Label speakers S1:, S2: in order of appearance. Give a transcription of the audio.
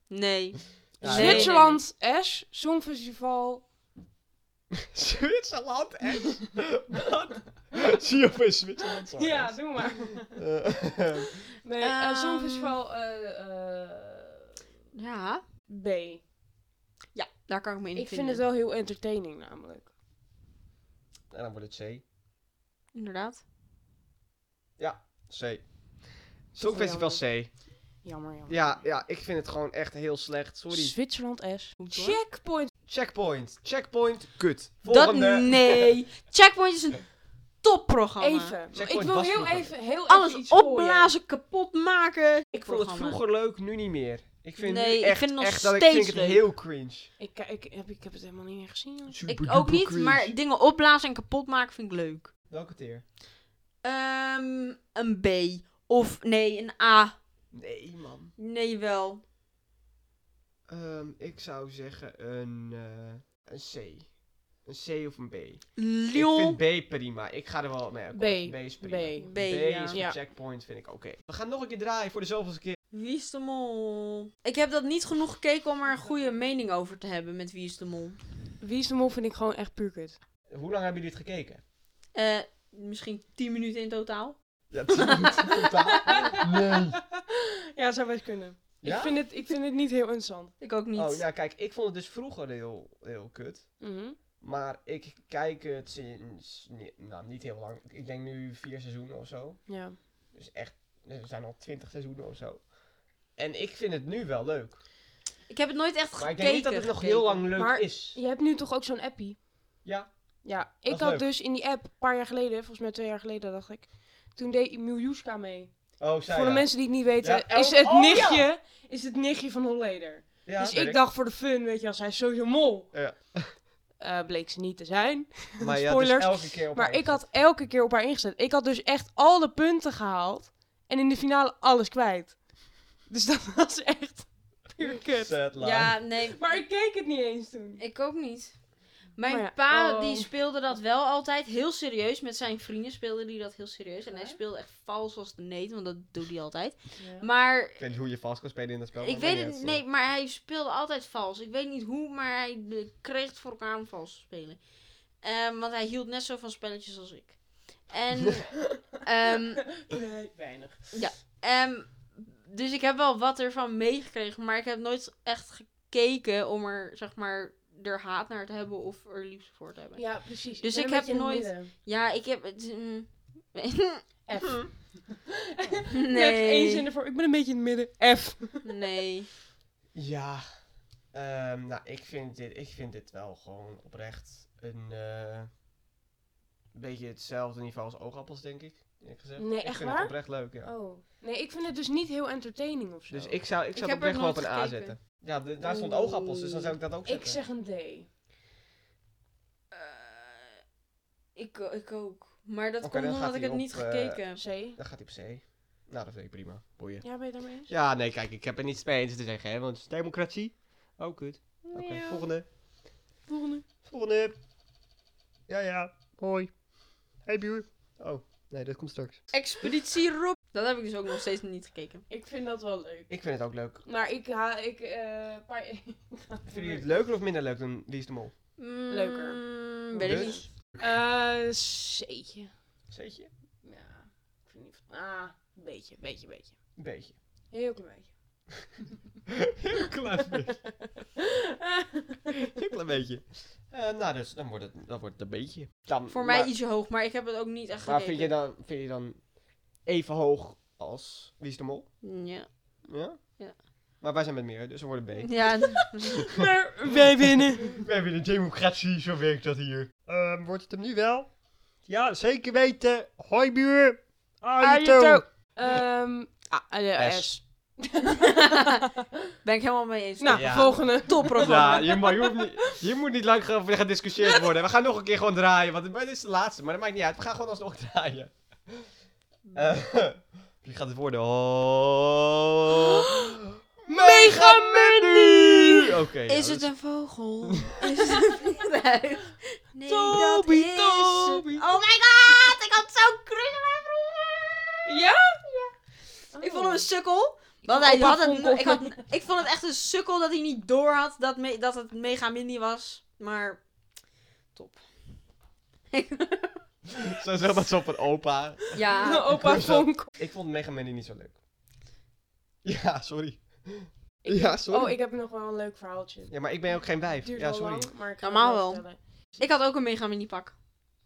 S1: Nee.
S2: Ja,
S1: nee, Zwitser-
S3: Zwitserland, Ash, Songfestival.
S2: Zwitserland F? Wat? Zie je opeens Zwitserland zo S.
S3: doe maar.
S2: Eh,
S3: Nee,
S1: eh,
S3: eh,
S1: Songfestival, Ja,
S3: B.
S1: daar kan ik me
S3: Ik
S1: in
S3: vind
S1: vinden.
S3: het wel heel entertaining namelijk.
S2: en nou, dan wordt het C.
S1: Inderdaad.
S2: C. Songfestival C.
S3: Jammer, jammer.
S2: Ja, ja, ik vind het gewoon echt heel slecht. Sorry.
S3: Zwitserland S.
S1: Goed, hoor.
S3: Checkpoint.
S2: Checkpoint. Checkpoint. Kut.
S1: Dat
S2: Volgende.
S1: nee. Checkpoint is een topprogramma.
S3: Even.
S2: Checkpoint
S3: ik wil
S2: was
S3: heel
S2: vroeger.
S3: even, heel
S1: Alles
S3: even iets gooien.
S1: opblazen, kapot maken.
S2: ik vond het vroeger leuk, nu niet meer. Ik vind
S1: Nee,
S2: nu
S1: ik
S2: echt,
S1: vind het nog
S2: echt dat ik
S1: steeds
S2: vind het
S1: leuk.
S2: heel cringe.
S3: Ik, ik, ik, heb, ik heb het helemaal niet meer gezien. joh.
S1: Ik ook niet, maar dingen opblazen en kapot maken vind ik leuk.
S2: Welke teer?
S1: Ehm, een B. Of nee, een A.
S2: Nee, man.
S1: Nee, wel.
S2: Ehm, ik zou zeggen een, eh, een C. Een C of een B.
S1: Lyon.
S2: Ik vind B prima. Ik ga er wel mee akkoord.
S3: B.
S2: B is prima. B,
S3: B.
S1: B, ja.
S2: is voor
S3: Ja.
S2: checkpoint, vind ik oké. We gaan nog een keer draaien voor de zoveelste keer.
S1: Wie is de mol? Ik heb dat niet genoeg gekeken om er een goede mening over te hebben met Wie is de mol.
S3: Wie is de mol vind ik gewoon echt puur kut.
S2: Hoe lang hebben jullie het gekeken?
S1: Eh, misschien 10 minuten in totaal.
S2: Ja, tien minuten totaal. Nee.
S3: Ja, zou best kunnen.
S2: Ja?
S3: Ik, vind het, ik vind het niet heel interessant.
S1: Ik ook niet.
S2: Oh, ja, kijk, ik vond het dus vroeger heel, heel kut.
S3: Mhm.
S2: Maar ik kijk het sinds, nee, nou niet heel lang, ik denk nu vier seizoenen of zo.
S3: Ja.
S2: Dus echt, er zijn al twintig seizoenen of zo. En ik vind het nu wel leuk.
S1: Ik heb het nooit echt
S2: Maar
S1: gekeken.
S2: ik denk niet dat het nog
S1: gekeken.
S2: heel lang leuk
S3: Maar-
S2: is.
S3: Je hebt nu toch ook zo'n appie?
S2: Ja,
S3: Ja,
S2: Dat
S3: ik
S2: is
S3: had
S2: leuk.
S3: dus in die app, een paar jaar geleden, volgens mij twee jaar geleden dacht ik, toen deed Miljuska mee.
S2: oh, ik zei
S3: voor de
S2: ja.
S3: mensen die het niet weten,
S2: Ja, El-
S3: is, het
S2: oh, ja!
S3: nichtje, is het nichtje van Holleder.
S2: Ja,
S3: dus
S2: weet
S3: ik dacht voor de fun, weet je, als hij is sowieso mol.
S2: Ja.
S3: eh, bleek ze niet te zijn.
S2: Maar je had
S3: Spoilers.
S2: dus elke keer op
S3: Maar
S2: haar
S3: ik had elke keer op haar ingezet. Ik had dus echt alle punten gehaald. En in de finale alles kwijt. Dus dat was echt puur
S2: ingezet.
S3: kut.
S2: Sad line.
S1: Ja, nee.
S3: Maar ik keek het niet eens toen.
S1: Ik ook niet. Mijn
S3: Maar ja,
S1: pa
S3: oh.
S1: die speelde dat wel altijd heel serieus. Met zijn vrienden speelde hij dat heel serieus. En hij speelde echt vals als de neet, want dat doet hij altijd. Maar
S2: Ik weet niet hoe je vast kan spelen in dat spel.
S1: ik
S2: Oh, maar
S1: weet
S2: maakt
S1: het
S2: niet
S1: niet.
S2: uit.
S1: Nee, maar hij speelde altijd vals. Ik weet niet hoe, maar hij eh, kreeg het voor elkaar om vals te spelen. Ehm, want hij hield net zo van spelletjes als ik. En ehm,
S3: Nee, weinig.
S1: Ehm, dus ik heb wel wat ervan meegekregen, maar ik heb nooit echt gekeken om er, zeg maar, er haat naar te hebben of er liefde voor te hebben. Ja,
S3: Ja, precies.
S1: Dus
S3: ben
S1: ik
S3: een
S1: heb
S3: beetje in het
S1: nooit-
S3: midden.
S1: ik heb het. mm,
S2: Hm.
S3: F. Ik heb één zin
S1: nee.
S3: ervoor. Ik ben een beetje in het midden. F.
S1: Nee.
S2: Ja. Ehm, nou, ik vind, dit, ik vind dit wel gewoon oprecht een eh, beetje hetzelfde niveau als oogappels, denk ik. eerlijk gezegd.
S3: Nee,
S2: ik
S3: echt
S2: vind
S3: waar?
S2: het oprecht leuk, ja.
S3: Oh. Nee, ik vind het dus niet heel entertaining of zo.
S2: Dus ik zou, ik zou het
S1: heb
S2: oprecht
S1: er
S2: wel op een
S1: nooit
S2: A
S1: gekeken.
S2: zetten. Ja, de- daar stond
S3: Oeh.
S2: oogappels, dus dan zou ik dat ook
S3: Ik
S2: zetten.
S3: zeg een D.
S1: Eh, ik, ik ook. Maar dat
S2: Oké, dan
S1: komt omdat
S2: gaat
S1: ik
S2: hij
S1: het niet
S2: op, eh,
S1: gekeken heb.
S3: C.
S2: Dan gaat hij op C. Nou, dat vind ik prima. Boeien.
S3: Ja, ben je daarmee eens?
S2: Ja, nee, kijk, ik heb er niets mee eens te zeggen, hè, want het is democratie. Oh, kut. Oké,
S1: Miauw.
S2: volgende.
S3: Volgende.
S2: Volgende. Ja, ja. Hoi. Hey, buur. Oh, nee, dat komt straks.
S1: Expeditie Rob. Dat heb ik dus ook nog steeds niet gekeken.
S3: Ik vind dat wel leuk.
S2: Ik vind het ook leuk.
S3: Maar ik haal... Ik, eh paar...
S2: Vind jullie het leuker of minder leuk dan Wie is de Mol?
S1: Mm,
S3: Leuker.
S1: Weet ik
S2: Dus?
S1: niet.
S3: Eh, C'tje.
S2: Zeetje?
S3: Ja, ik vind niet van... Ah, een beetje, een beetje, een beetje.
S2: Een beetje.
S3: Heel klein beetje.
S2: Heel klein beetje. Heel klein beetje. Eh, nou, dus dan wordt het, dan wordt het een beetje. Dan,
S1: Voor mij
S2: maar,
S1: ietsje hoog, maar ik heb het ook niet echt
S2: Maar
S1: gekeken.
S2: vind je, dan, vind je dan even hoog als Wie is de Mol?
S1: Ja.
S2: Ja?
S1: Ja.
S2: Maar wij zijn met meer, dus we worden B.
S1: Ja,
S3: maar wij winnen.
S2: We hebben een democratie, zo werkt dat hier. Ehm, wordt het hem nu wel? Ja, zeker weten. Hoi buur.
S3: Ehm, ah, eh,
S2: S.
S3: S.
S1: ben ik helemaal mee eens.
S3: Nou,
S2: Ja.
S3: volgende.
S2: Ja,
S3: Topprogramma.
S2: je, mag- je hoeft niet, je moet niet lang over gediscussieerd worden. We gaan nog een keer gewoon draaien, want dit is de laatste. Maar dat maakt niet uit, we gaan gewoon alsnog draaien. Eh, wie gaat het worden? Oh.
S3: Mega
S2: Menu! Oké. nou,
S1: Is het
S2: dus-
S1: een vogel? Is het een vliegtuig? Nee, dat
S3: Toby,
S1: is...
S3: Toby.
S1: Oh my god, ik had zo'n crush op mijn broer.
S3: Ja? Oh.
S1: Ik vond hem een sukkel.
S3: vond
S1: Want hij
S3: opa
S1: had het,
S3: vond ik
S1: ik, had, ik vond het echt een sukkel dat hij niet door had dat, me- dat het mega mini was. Maar top.
S2: Zo zegt dat zo van opa.
S1: Ja,
S3: Opa
S2: Ik hoor
S3: Vonk.
S2: Ik vond Mega Mandy niet zo leuk. Ja, sorry.
S3: Ik-
S2: Ja, sorry.
S3: Oh, ik heb nog wel een leuk verhaaltje.
S2: Ja, maar ik ben ook geen wijf.
S3: Het duurt
S2: Ja,
S3: wel
S2: sorry.
S3: lang, maar ik ga
S1: Normaal
S3: het
S1: wel.
S3: vertellen.
S1: ik had ook een mega mini pak.